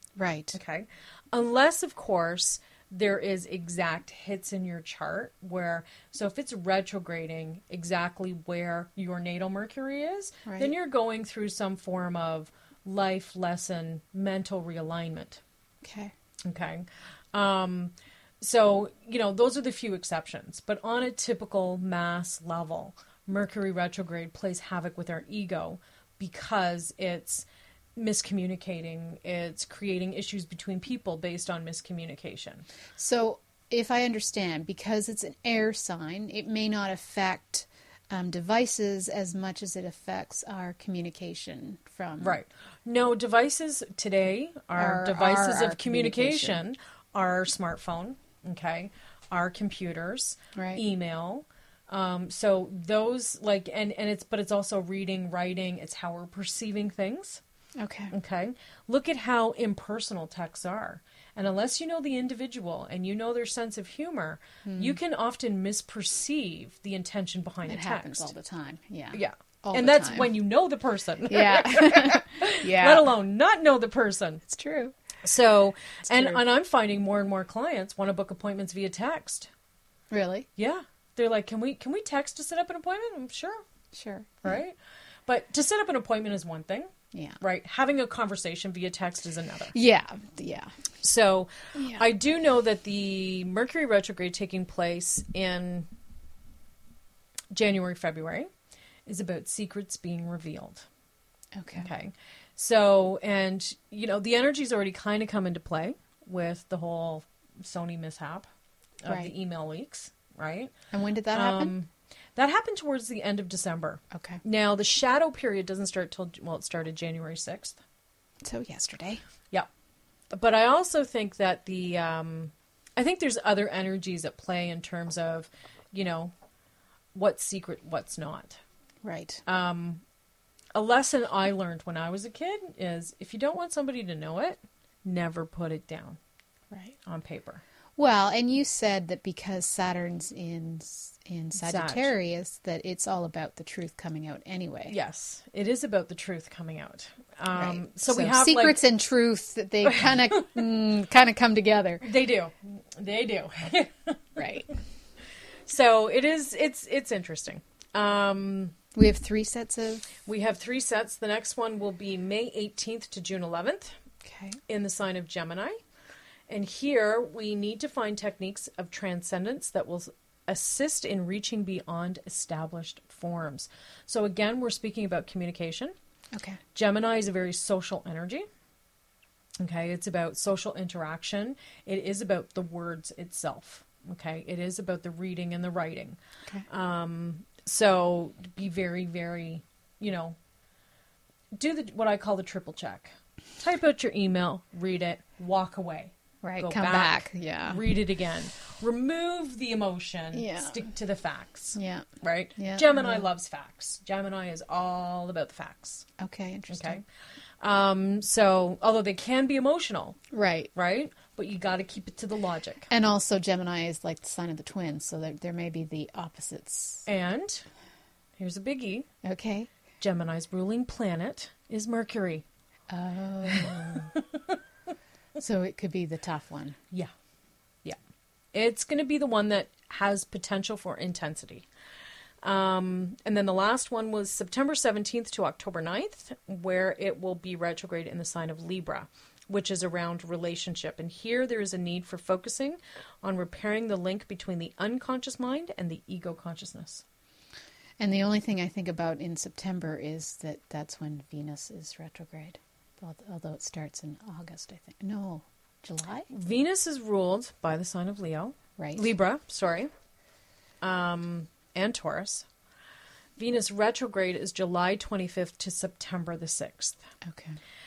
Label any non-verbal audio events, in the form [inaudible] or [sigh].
Right. Okay. Unless, of course, there is exact hits in your chart where, so if it's retrograding exactly where your natal Mercury is, Right. then you're going through some form of life lesson, mental realignment. Okay. Okay. Um, so, you know, those are the few exceptions. But on a typical mass level, Mercury retrograde plays havoc with our ego because it's miscommunicating, it's creating issues between people based on miscommunication. So, if I understand, because it's an air sign, it may not affect um, devices as much as it affects our communication from. Right. No, devices today are Are- devices are of our communication, our smartphone, okay, our computers, Right. email. Um, so those like and and it's but it's also reading, writing, it's how we're perceiving things. Okay. Okay. Look at how impersonal texts are. And unless you know the individual and you know their sense of humor, you can often misperceive the intention behind Hmm. It the happens text. all the time. Yeah. yeah. All and the that's time. when you know the person. [laughs] [laughs] Yeah. yeah. let alone not know the person. It's true. So, and true. and I'm finding more and more clients want to book appointments via text. Really? Yeah, they're like, can we can we text to set up an appointment? I'm sure, Sure. right? But to set up an appointment is one thing, Yeah. right? Having a conversation via text is another. Yeah. Yeah. So, Yeah. I do know that the Mercury retrograde taking place in January February is about secrets being revealed. Okay. Okay. So, and, you know, the energy's already kind of come into play with the whole Sony mishap of Right. the email leaks, right? And when did that happen? Um, that happened towards the end of December. okay. Now, the shadow period doesn't start till, well, it started January 6th. So yesterday. Yeah. But I also think that the, um, I think there's other energies at play in terms of, you know, what's secret, what's not. Right. a lesson I learned when I was a kid is if you don't want somebody to know it, never put it down right. on paper. Well, and you said that because Saturn's in in Sag. Sagittarius, that it's all about the truth coming out anyway. Yes, it is about the truth coming out. Um, Right. so, we have secrets Like, and truth that [laughs] they kind of mm, kind of come together. they do, they do. [laughs] Right. so it is. It's it's interesting. Um, We have three sets of. we have three sets. The next one will be May 18th to June 11th Okay. in the sign of Gemini. And here we need to find techniques of transcendence that will s- assist in reaching beyond established forms. So, again, we're speaking about communication. Okay. Gemini is a very social energy. Okay, it's about social interaction. It is about the words itself. Okay, it is about the reading and the writing. Okay. Um, So be very, very, you know, do the what I call the triple check. Type out your email, read it, walk away. Right, go come back, yeah. Read it again. Remove the emotion. Yeah. Stick to the facts. yeah. Right? Yeah. Mm-hmm. Gemini loves facts. Gemini is all about the facts. Okay. Interesting. Okay. Um, so although they can be emotional, Right. right? But you gotta keep it to the logic. And also, Gemini is like the sign of the twins, so there, there may be the opposites. And here's a biggie. Okay. Gemini's ruling planet is Mercury. So it could be the tough one. Yeah. Yeah. It's going to be the one that has potential for intensity. Um, and then the last one was September 17th to October 9th, where it will be retrograde in the sign of Libra, which is around relationship. And here there is a need for focusing on repairing the link between the unconscious mind and the ego consciousness. And the only thing I think about in September is that that's when Venus is retrograde, Al- although it starts in August, I think. No, July? Venus is ruled by the sign of Leo, Right. Libra, sorry, um, and Taurus. Venus retrograde is July 25th to September the 6th. Okay.